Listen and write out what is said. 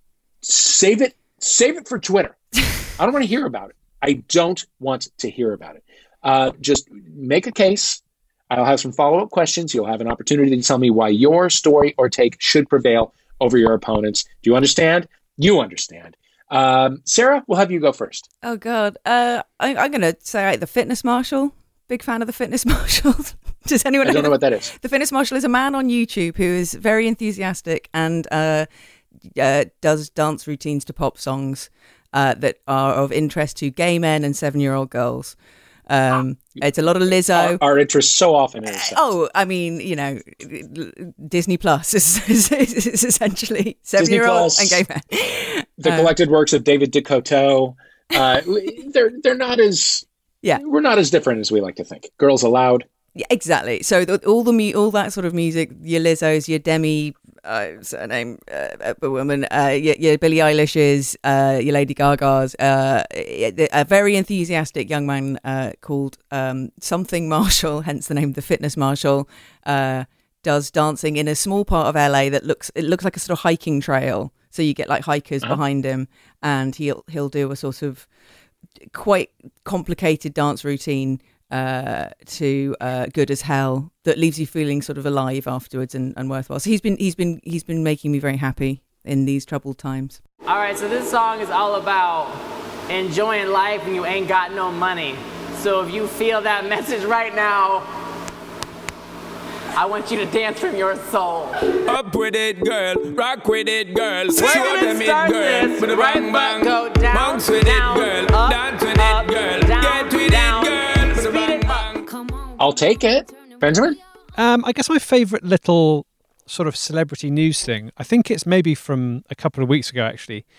save it save it for Twitter. I don't want to hear about it. I don't want to hear about it. Uh, just make a case. I'll have some follow up questions. You'll have an opportunity to tell me why your story or take should prevail over your opponents. Do you understand? You understand. Um, Sarah, we'll have you go first. Oh god. Uh, I, I'm gonna say like, the Fitness Marshall. Big fan of the fitness marshal. Does anyone I know? don't know the- what that is. The Fitness Marshall is a man on YouTube who is very enthusiastic and uh, uh, does dance routines to pop songs uh, that are of interest to gay men and seven-year-old girls. Um, it's a lot of Lizzo. Our, our interests so often intersect. Oh, I mean, you know, Disney Plus is, is, is essentially seven-year-olds and gay men. the uh, collected works of David Decoteau. Uh, they're they're not as Yeah. We're not as different as we like to think. Girls Aloud. Yeah, exactly. So the, all the all that sort of music, your Lizzo's, your Demi, uh, surname, uh, a woman, uh, your, your Billie Eilish's, uh, your Lady Gaga's, uh, a very enthusiastic young man uh, called um, something Marshall, hence the name, the Fitness Marshall, uh, does dancing in a small part of LA that looks it looks like a sort of hiking trail. So you get like hikers Uh-huh. behind him, and he'll he'll do a sort of quite complicated dance routine uh, to uh, "Good as Hell" that leaves you feeling sort of alive afterwards and, and worthwhile. So he's been he's been he's been making me very happy in these troubled times. All right, so this song is all about enjoying life when you ain't got no money. So if you feel that message right now, I want you to dance from your soul. Up with it, girl. Rock with it, girl. We're Show gonna them it, start girl. this With a right bang bang. foot go down, Bounce with down, it, girl. up, Dance with up, it, girl. down, Get with down. it, girl. I'll take it. Benjamin? Um, I guess my favourite little sort of celebrity news thing, I think it's maybe from a couple of weeks ago actually,